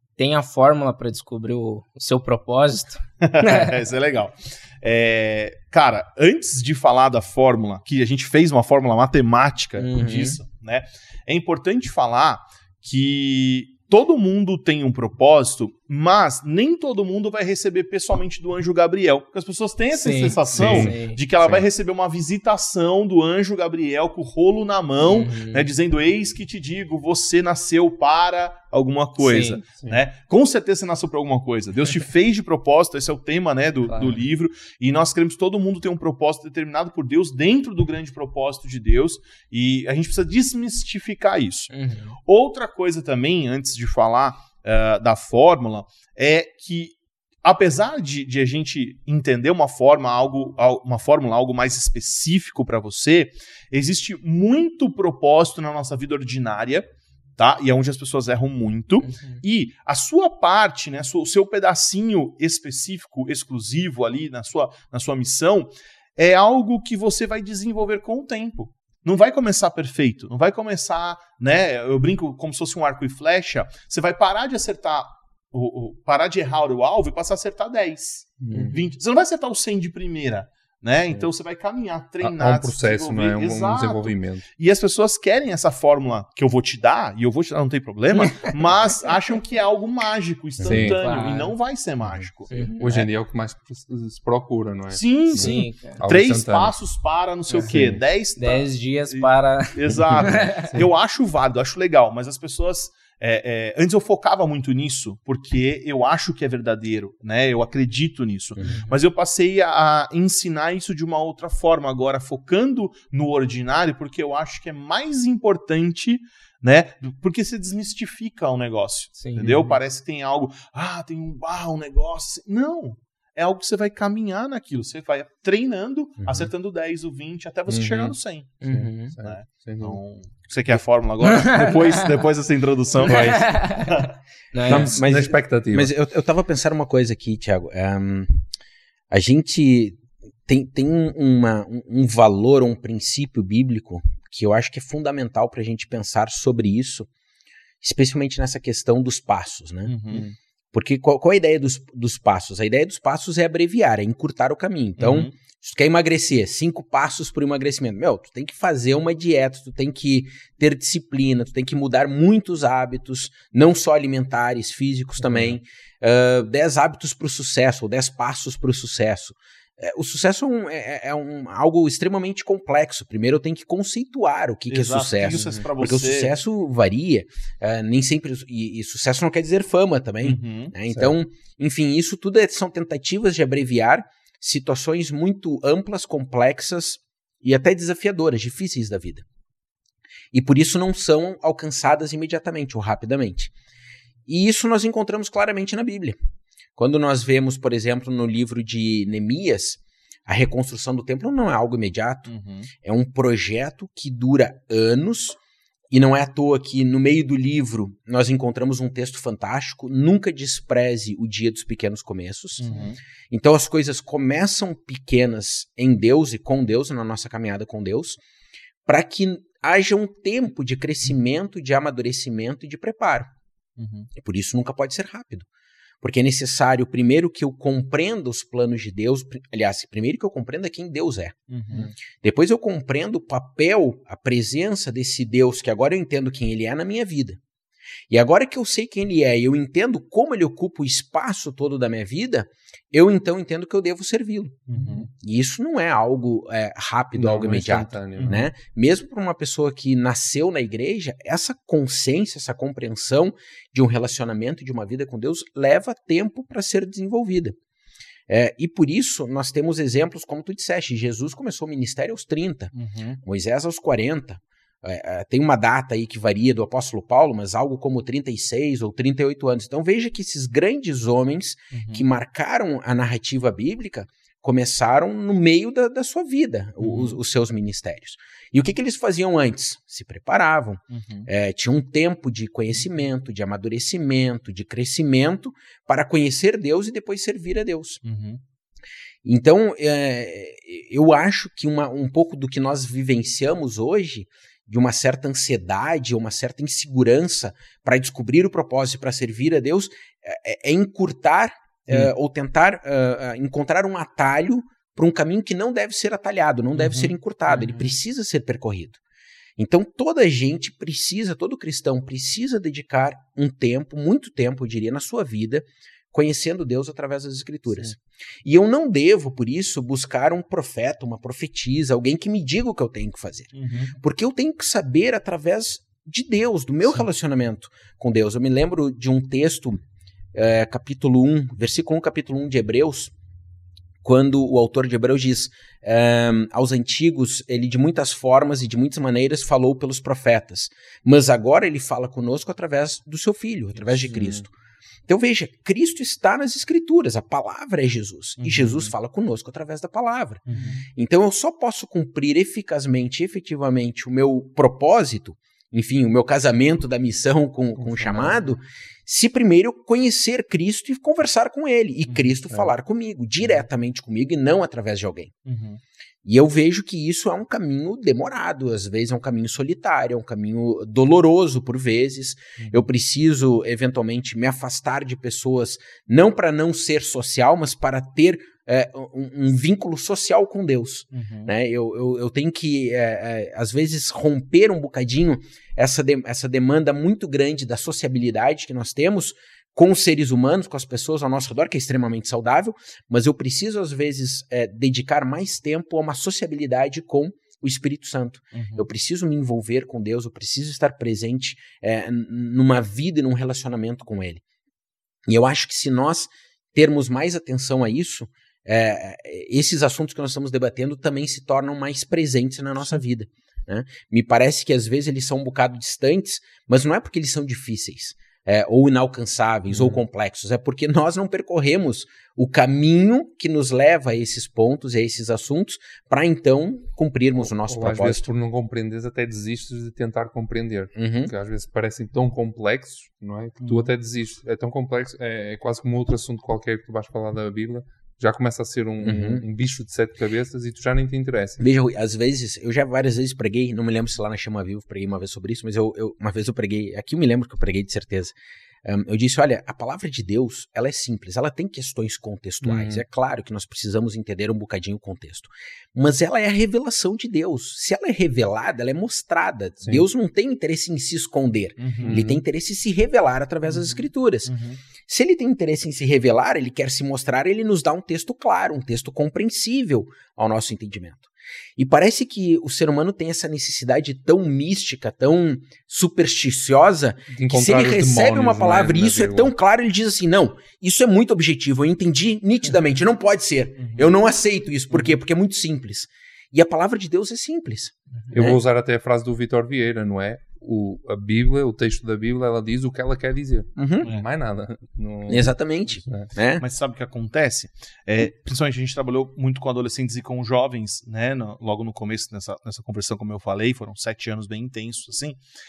tem a fórmula para descobrir o, o, seu propósito? Isso é legal. É, cara, antes de falar da fórmula, que a gente fez uma fórmula matemática uhum. disso, né? É importante falar que todo mundo tem um propósito, Mas nem todo mundo vai receber pessoalmente do anjo Gabriel. Porque as pessoas têm essa sim, sensação sim, de que ela sim. vai receber uma visitação do anjo Gabriel com o rolo na mão, uhum. né, dizendo: Eis que te digo, você nasceu para alguma coisa. Né? Com certeza você nasceu para alguma coisa. Deus te fez de propósito, esse é o tema né, do, claro. do livro. E nós queremos que todo mundo tenha um propósito determinado por Deus dentro do grande propósito de Deus. E a gente precisa desmistificar isso. Uhum. Outra coisa também, antes de falar uh, da fórmula é que apesar de, de, a gente entender uma forma, algo, uma fórmula, algo mais específico para você, existe muito propósito na nossa vida ordinária. Tá? E é onde as pessoas erram muito. Uhum. E a sua parte, né, o seu pedacinho específico, exclusivo ali na sua, na sua missão, é algo que você vai desenvolver com o tempo não vai começar perfeito, não vai começar, né? Eu brinco como se fosse um arco e flecha. Você vai parar de acertar, o, o parar de errar o alvo e passar a acertar 10, uhum. 20. Você não vai acertar o 100 de primeira né? Então você vai caminhar, treinar, é um processo, não é um, um, desenvolvimento. E as pessoas querem essa fórmula que eu vou te dar e eu vou te dar, não tem problema, mas acham que é algo mágico, instantâneo sim, claro. e não vai ser mágico. Sim. Hoje em dia é o que mais se procura, não é? Sim, sim. sim. Três passos para não sei é, o quê, dez, dez dias para. Exato. eu acho válido, acho legal, mas as pessoas é, é, antes eu focava muito nisso, porque eu acho que é verdadeiro, né? Eu acredito nisso. Uhum. Mas eu passei a, a, ensinar isso de uma outra forma, agora focando no ordinário, porque eu acho que é mais importante né? Porque você desmistifica o negócio, Sim. entendeu? Uhum. Parece que tem algo, ah, tem um, ah, um negócio. Não, é algo que você vai caminhar naquilo. Você vai treinando, uhum. acertando 10, o 20, até você uhum. chegar no 100. Uhum. Né? Então, você quer a fórmula agora? depois, depois dessa introdução. Não, Estamos mas, na expectativa. Mas eu, eu tava pensando uma coisa aqui, Thiago. Um, a gente tem, tem uma, um valor, um princípio bíblico que eu acho que é fundamental para a gente pensar sobre isso, especialmente nessa questão dos passos, né? Uhum. Porque qual, qual, é a ideia dos, dos passos? A ideia dos passos é abreviar, é encurtar o caminho. Então, uhum. Se tu quer emagrecer, cinco passos para o emagrecimento. Meu, tu tem que fazer uma dieta, tu tem que ter disciplina, tu tem que mudar muitos hábitos, não só alimentares, físicos uhum. também. Uh, dez hábitos para o sucesso, ou dez passos para o sucesso. É, o sucesso é, um, é, é, é, um, algo extremamente complexo. Primeiro eu tenho que conceituar o que, que é sucesso. Que é porque o sucesso varia. Uh, nem sempre. E, e, sucesso não quer dizer fama também. Uhum, né? Então, enfim, isso tudo são tentativas de abreviar situações muito amplas, complexas e até desafiadoras, difíceis da vida. E por isso não são alcançadas imediatamente ou rapidamente. E isso nós encontramos claramente na Bíblia. Quando nós vemos, por exemplo, no livro de Neemias, a reconstrução do templo não é algo imediato, uhum. é um projeto que dura anos. E não é à toa que no meio do livro nós encontramos um texto fantástico. Nunca despreze o dia dos pequenos começos. Uhum. Então as coisas começam pequenas em Deus e com Deus, na nossa caminhada com Deus, para que haja um tempo de crescimento, de amadurecimento e de preparo. Uhum. E por isso nunca pode ser rápido. Porque é necessário, primeiro, que eu compreenda os planos de Deus. Aliás, primeiro que eu compreenda quem Deus é. Uhum. Depois eu compreendo o papel, a presença desse Deus, que agora eu entendo quem ele é na minha vida. E agora que eu sei quem ele é e eu entendo como ele ocupa o espaço todo da minha vida, eu então entendo que eu devo servi-lo. Uhum. E isso não é algo é, rápido, não, algo imediato. Né? Mesmo para uma pessoa que nasceu na igreja, essa consciência, essa compreensão de um relacionamento, de uma vida com Deus, leva tempo para ser desenvolvida. É, e por isso nós temos exemplos, como tu disseste, Jesus começou o ministério aos 30, uhum. Moisés aos 40, é, é, tem uma data aí que varia do apóstolo Paulo, mas algo como 36 ou 38 anos. Então veja que esses grandes homens uhum. que marcaram a narrativa bíblica começaram no meio da, da sua vida, uhum. os, os, seus ministérios. E o que, que eles faziam antes? Se preparavam, uhum. é, tinham um tempo de conhecimento, de amadurecimento, de crescimento para conhecer Deus e depois servir a Deus. Uhum. Então, é, eu acho que uma, um pouco do que nós vivenciamos hoje de uma certa ansiedade, uma certa insegurança para descobrir o propósito para servir a Deus, é, é encurtar hum. ou tentar uh, encontrar um atalho para um caminho que não deve ser atalhado, não deve uhum. ser encurtado, uhum. ele precisa ser percorrido. Então toda gente precisa, todo cristão precisa dedicar um tempo, muito tempo, eu diria, na sua vida, conhecendo Deus através das Escrituras. Sim. E eu não devo, por isso, buscar um profeta, uma profetisa, alguém que me diga o que eu tenho que fazer. Uhum. Porque eu tenho que saber através de Deus, do meu Sim. relacionamento com Deus. Eu me lembro de um texto, é, capítulo 1, versículo 1, capítulo 1 de Hebreus, quando o autor de Hebreus diz é, aos antigos, ele de muitas formas e de muitas maneiras falou pelos profetas, mas agora ele fala conosco através do seu Filho, através de Cristo. Então veja, Cristo está nas Escrituras, a palavra é Jesus. Uhum. E Jesus fala conosco através da palavra. Uhum. Então eu só posso cumprir eficazmente, efetivamente, o meu propósito, enfim, o meu casamento da missão com, com o chamado, se primeiro conhecer Cristo e conversar com Ele, e uhum. Cristo é. falar comigo, diretamente comigo, e não através de alguém. Uhum. E eu vejo que isso é um caminho demorado, às vezes é um caminho solitário, é um caminho doloroso por vezes. Uhum. Eu preciso, eventualmente, me afastar de pessoas, não para não ser social, mas para ter é, um, um, vínculo social com Deus. Uhum. Né? Eu, eu, eu, tenho que, é, é, às vezes, romper um bocadinho essa, de, essa demanda muito grande da sociabilidade que nós temos com os seres humanos, com as pessoas ao nosso redor, que é extremamente saudável, mas eu preciso, às vezes, é, dedicar mais tempo a uma sociabilidade com o Espírito Santo. Uhum. Eu preciso me envolver com Deus, eu preciso estar presente é, numa vida e num relacionamento com Ele. E eu acho que se nós termos mais atenção a isso, é, esses assuntos que nós estamos debatendo também se tornam mais presentes na nossa vida. Né? Me parece que às vezes eles são um bocado distantes, mas não é porque eles são difíceis é, ou inalcançáveis uhum. ou complexos, é porque nós não percorremos o caminho que nos leva a esses pontos e a esses assuntos para então cumprirmos o nosso ou, propósito. Às vezes, por não compreenderes, até desistes de tentar compreender. Uhum. Porque às vezes parecem tão complexos, não é? Que tu uhum. até desistes. É tão complexo, é, é quase como outro assunto qualquer que tu vais falar da Bíblia já começa a ser um, uhum. um, bicho de sete cabeças e tu já nem te interessa. Veja, às vezes, eu já várias vezes preguei, não me lembro se lá na Chama Vivo preguei uma vez sobre isso, mas eu, eu uma vez eu preguei, aqui eu me lembro que eu preguei de certeza. Um, eu disse, olha, a palavra de Deus, ela é simples, ela tem questões contextuais. Uhum. É claro que nós precisamos entender um bocadinho o contexto. Mas ela é a revelação de Deus. Se ela é revelada, ela é mostrada. Sim. Deus não tem interesse em se esconder. Uhum. Ele tem interesse em se revelar através das uhum. escrituras. Uhum. Se ele tem interesse em se revelar, ele quer se mostrar, ele nos dá um texto claro, um texto compreensível ao nosso entendimento. E parece que o ser humano tem essa necessidade tão mística, tão supersticiosa, que se ele recebe uma palavra né, e isso é tão claro, ele diz assim: não, isso é muito objetivo, eu entendi nitidamente, não pode ser. Uhum. Eu não aceito isso. Por quê? Porque é muito simples. E a palavra de Deus é simples. Eu vou usar até a frase do Vitor Vieira, não é? O, a Bíblia, o texto da Bíblia, ela diz o que ela quer dizer. Uhum. É. Mais nada. Exatamente. É. Mas sabe o que acontece? É, principalmente a gente trabalhou muito com adolescentes e com jovens, né? No, logo no começo, nessa, nessa conversão, como eu falei, foram sete anos bem intensos, assim.